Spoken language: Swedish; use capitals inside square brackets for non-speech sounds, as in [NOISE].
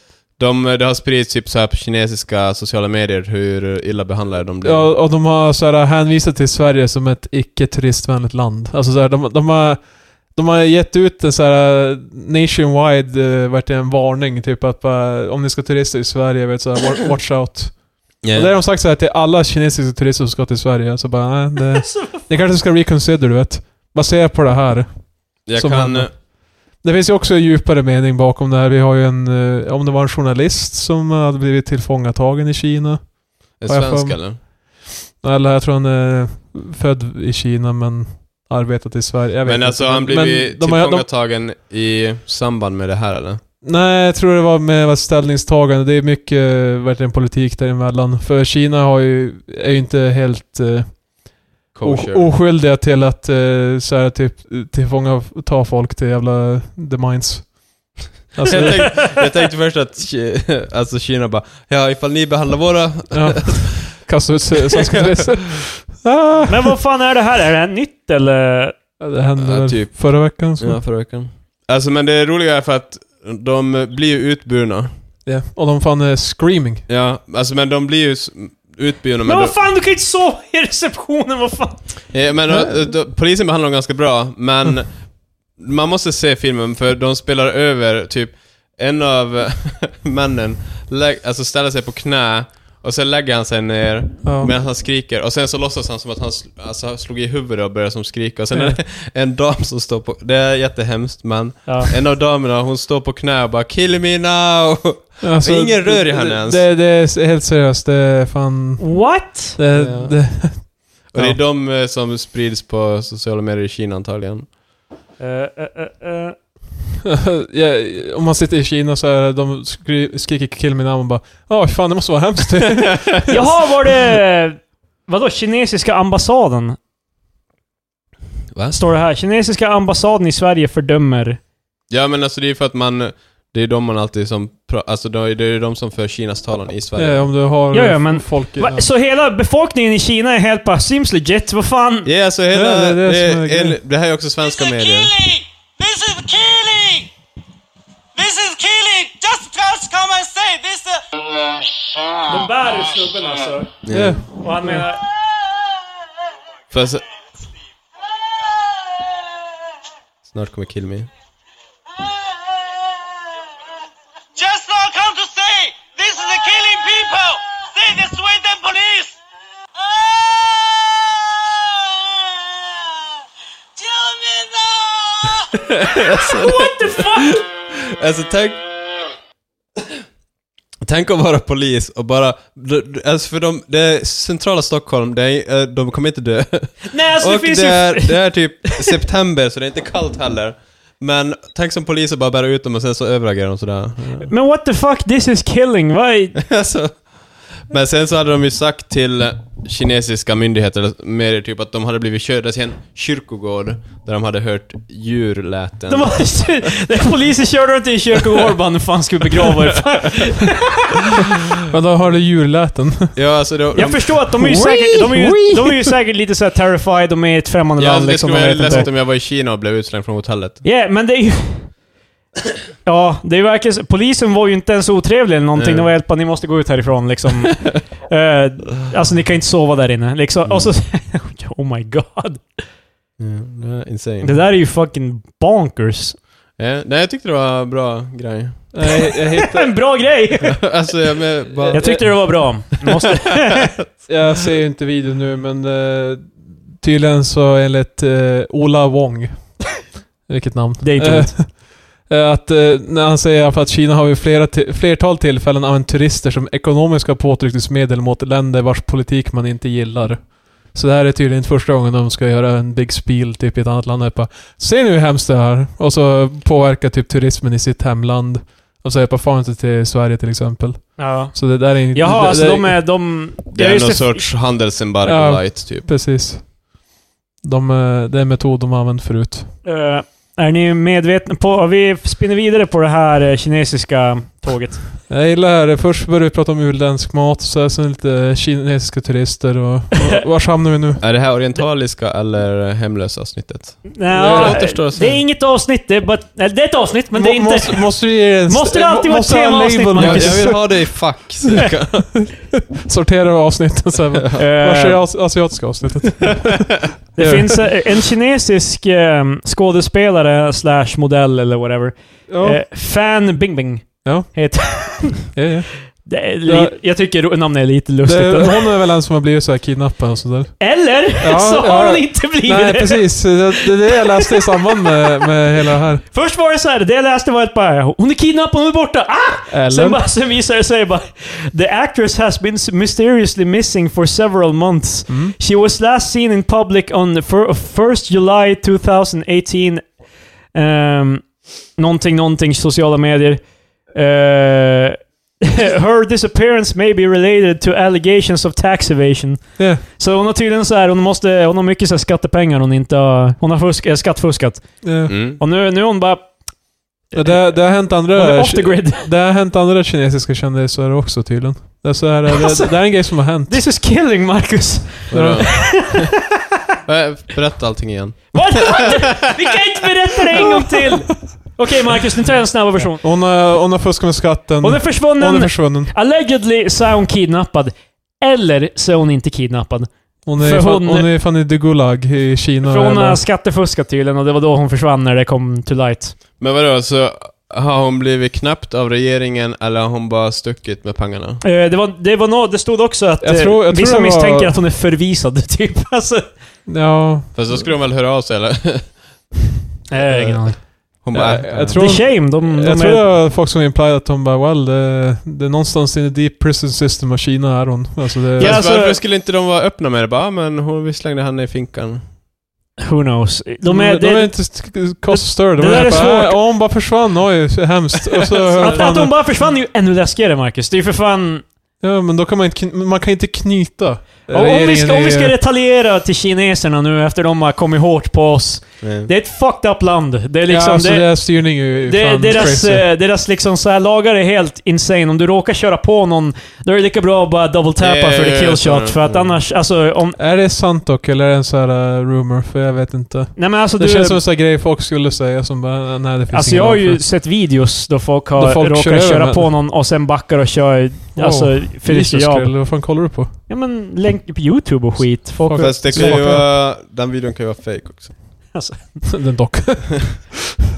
de, det har spridits typ så här på kinesiska sociala medier hur illa behandlade de blev. Ja, och de har så här hänvisat till Sverige som ett icke turistvänligt land. Alltså så här, de, de har... De har gett ut en så här eh, nationwide, eh, vart det en varning typ att bara, om ni ska turista i Sverige, vet så här, wa- watch out. Ja. Och det har de sagt så här till alla kinesiska turister som ska till Sverige, så bara, nej, det, ni kanske ska reconsider, du vet. Baserat på det här. Jag som kan... eh, hände. Det finns ju också en djupare mening bakom det här. Vi har ju en, eh, om det var en journalist som hade blivit tillfångatagen i Kina. Är Har jag svensk för- eller? Eller jag tror han är född i Kina men arbetat i Sverige. Jag vet Men alltså inte. han blev ju de har- de, tillfångatagen i samband med det här eller? Nej, jag tror det var med vad ställningstagande. Det är mycket eh, verkligen politik däremellan. För Kina har ju, är ju inte helt eh, Kosher. o- oskyldiga till att eh, så här, typ, tillfånga, ta folk till jävla the [LAUGHS] mines. Alltså, jag, tänkte, jag tänkte först att Ki- [LAUGHS] alltså Kina bara Ja, ifall ni behandlar våra... ja. Kasta ut [LAUGHS] svenska turister. Ah! Men vad fan är det här? Är det här nytt eller? Ja, Det hände Ja, väl typ. förra veckan. Så. Ja, förra veckan. Alltså men det roliga är för att de blir ju utburna. Ja. Och de fan är screaming. Ja, alltså men de blir ju s- utburna Men men, vad fan, du kan ju inte sova i receptionen, vad fan? de, ja, men eh, de, polisen behandlar dem ganska bra, men [LAUGHS] man måste se filmen för de spelar över typ en av [LAUGHS] männen, lä- alltså ställer sig på knä och sen lägger han sig ner Ja. medan han skriker och sen så låtsas han som att han sl- alltså, slog i huvudet och börjar som skrika och sen Ja. är det en dam som står på... Det är jättehemskt men Ja. en av damerna hon står på knä och bara 'Kill me now' [LAUGHS] Alltså, Men ingen rör i henne det- ens. Det, det är helt seriöst. Det är fan... What? Det, Ja. det, [LAUGHS] Och Ja. det är de eh, som sprids på sociala medier i Kina antagligen. Eh, eh, eh, eh. ja, om man sitter i Kina så är det- de skri, skriker 'kill me now' och bara Ja, fan det måste vara [LAUGHS] hemskt. Jaha, var det... Vadå, kinesiska ambassaden? Va? Står det här. Kinesiska ambassaden i Sverige fördömer... Ja men alltså det är ju för att man, det är de man alltid som, pra- alltså det är det är de som för Kinas talan i Sverige. ja, Eh, om du har Ja, ja, men- folk... Va? Så hela befolkningen i Kina är helt bara seems legit, vad fan? Ja, alltså hela, Ja, det är det, det som är är- grejen. det här är också svenska medier. Keeling! This is Keeling! This is Keeling! Just, just come and say this is... De bär snubben alltså. Ja. Och han menar... För så, snart kommer Kill Me. Just now come to say this is killing people! Say the Sweden police! Tell me now! Alltså tänk... Tänk att vara polis och bara... d- d- Alltså för de, det är centrala Stockholm, det är, eh, de kommer inte dö. [LAUGHS] Nej, alltså det och finns det är, ju... det är typ september så det är inte kallt heller. Men tänk som polis och bara bära ut dem och sen så överagerar de [LAUGHS] sådär. [LAUGHS] Men what the fuck, this is killing. Vad är... alltså. Men sen så hade de ju sagt till kinesiska myndigheter mer typ att de hade blivit körda till en kyrkogård där de hade hört djurläten. De var- [LAUGHS] det är Polisen körde runt i en kyrkogård och bara, nu fan ska vi begrava er? Fan. Men då hörde [LAUGHS] djurläten. Ja, alltså de, Jag de, förstår att de är ju säkert, de är ju, de är ju säkert lite såhär terrified, de är i ett främmande ja, land det liksom. skulle man vara vet inte. läskigt om jag var i Kina och blev utslängd från hotellet. Ja, men det är ju... [COUGHS] Ja, det är ju verkligen så- Polisen var ju inte ens otrevlig eller någonting. Nej. De var helt bara, ni måste gå ut härifrån liksom. [LAUGHS] eh, alltså ni kan inte sova där inne. Liksom. Och så... [LAUGHS] oh my god. Ja, insane. Det där är ju fucking bonkers. Ja, nej, jag tyckte det var en bra grej. Nej, jag, hittar, En [LAUGHS] bra grej! alltså, jag, men, bara, Jag tyckte det var bra. [LAUGHS] Måste... jag ser ju inte videon nu, men eh, tydligen så enligt eh, Ola [LAUGHS] Wong. Vilket namn. Det är inte roligt. Eh, att eh, när han säger i alla fall att Kina har vid flera ti- flertal tillfällen använt turister som ekonomiska påtryckningsmedel mot länder vars politik man inte gillar. Så det här är tydligen inte första gången de ska göra en big spiel typ i ett annat land. Och Bara, Ser ni hur hemskt det är? Och så påverkar typ turismen i sitt hemland. Och så är det bara, fan inte till Sverige till exempel. Ja. Så det där är inte... Jaha, det, alltså det, de är... De... det Ja, är just någon det. sorts handelsembargo Ja. light, typ. Precis. De, eh, det är en metod de har använt förut. Eh, är ni medvetna på... Vi spinner vidare på det här eh, kinesiska tåget. Jag gillar det. Först började vi prata om utländsk mat, så sen lite kinesiska turister [LAUGHS] och... och Vars hamnar vi nu? Är det här orientaliska eller hemlösa avsnittet? Nja, Det återstår att se. det är inget avsnitt, det är, bara, eller, det är ett avsnitt, men det är Må- Måste, inte... [LAUGHS] måste du ge en... Måste det alltid vara måste ett ha en temaavsnitt, label? Jag, Marcus? jag vill ha det i fack. så jag kan- Sortera avsnitten [LAUGHS] sen. Vars Eh, är det as- asiatiska avsnittet? [LAUGHS] det finns eh, en kinesisk eh, skådespelare slash modell eller whatever. Ja. Eh, Fan Bingbing. Ja. Heter. [LAUGHS] Ja, ja. Det är li- Ja. Jag tycker ro- namnet är lite Det, lustigt. är- hon är väl en som har blivit så här kidnappad och sådär. Eller Ja, [LAUGHS] så har ja. hon inte blivit Nej, det. precis. Det det är det jag läste i samband med, med hela det här. Först var det så här, det jag läste var ett bara “Hon är kidnappad, hon är borta!” ah! Eller? Sen, bara, [LAUGHS] sen visar det sig bara “The actress has been mysteriously missing for several months. She was last seen in public on the fir- 1st July 2018” um, Någonting, någonting, sociala medier. Eh, [LAUGHS] her disappearance may be related to allegations of tax evasion. Ja. Så hon har tydligen så här, hon, måste, hon har mycket så här skattepengar hon inte har... Hon har fusk, eh, skattfuskat. ja. [LAUGHS] Mm. Och nu, nu är hon bara... Ja, Det, det har hänt Hon är andra... off the grid. Det har hänt andra kinesiska kändisar också tydligen. Det är, så här, Alltså. det, det är en grej som har hänt. This is killing, Marcus! Vadå? [LAUGHS] Eh, Berätta allting igen. Vad? Vi kan inte berätta det en gång till! Okej Marcus, nu tar jag en snabb version. Hon har, hon har fuskat med skatten. Hon är Hon är försvunnen. försvunnen. Allegedly så är hon kidnappad. Eller så är hon inte kidnappad. Hon är, För fan, hon- hon... är fan i The Gulag i Kina. För hon eller- har skattefuskat tydligen och det var då hon försvann när det kom to light. Men vadå, så har hon blivit knäppt av regeringen eller har hon bara stuckit med pengarna? Eh, Det, var, det, var nå- det stod också att Jag eh, tror- jag tror vissa det var- misstänker att hon är förvisad, [LAUGHS] typ. Alltså, Ja. Fast då skulle hon väl höra av sig eller? [LAUGHS] nej, ingen aning. Hon bara... "Mm." Jag, jag eh, Det tror, är shame. Mm, De, de jag tror det är, var folk som implied att hon bara well, det, det är någonstans in the deep prison system av Kina är hon. Alltså det, Fast Ja, alltså- varför skulle inte de vara öppna med det? Bara, "Ah, men hon, vi slängde henne i finkan. who knows. De är, Mm, de är det, inte st- cause stir. De Det där bara, är svårt. "Äh, hon bara försvann, oj, så hemskt. Och så hör [LAUGHS] att, fan- att hon bara försvann är ju ännu läskigare, Marcus. Det är ju för fan... Ja, men då kan man inte, kn- man kan inte knyta Om om vi, ska, om vi ska i- detaljera till kineserna nu efter de har kommit hårt på oss. Mm. Det är ett fucked up land. Det är liksom... ja, alltså det, deras styrning är ju det, fan deras crazy. eh, deras liksom så här lagar är helt insane. Om du råkar köra på någon, då är det lika bra att bara double-tappa Ja, ja, för the ja, kill jag tror shot. det. För att Mm. annars, alltså om... Är det sant dock, eller är det en sån här eh, rumor? För jag vet inte. Nej men alltså Det du... känns som en sån här grej folk skulle säga som bara, nej det finns Alltså ingen jag har grund för ju det. sett videos då folk har Då folk råkar kör över köra med- på någon och sen backar och kör... Alltså, för det är så Jesus jag... Krill, vad fan kollar du på? [LAUGHS] Ja men länkar på YouTube och skit. Folk... Fuck. Fast det kan ju vara... Den videon kan ju vara fake också. Den [LAUGHS] dock.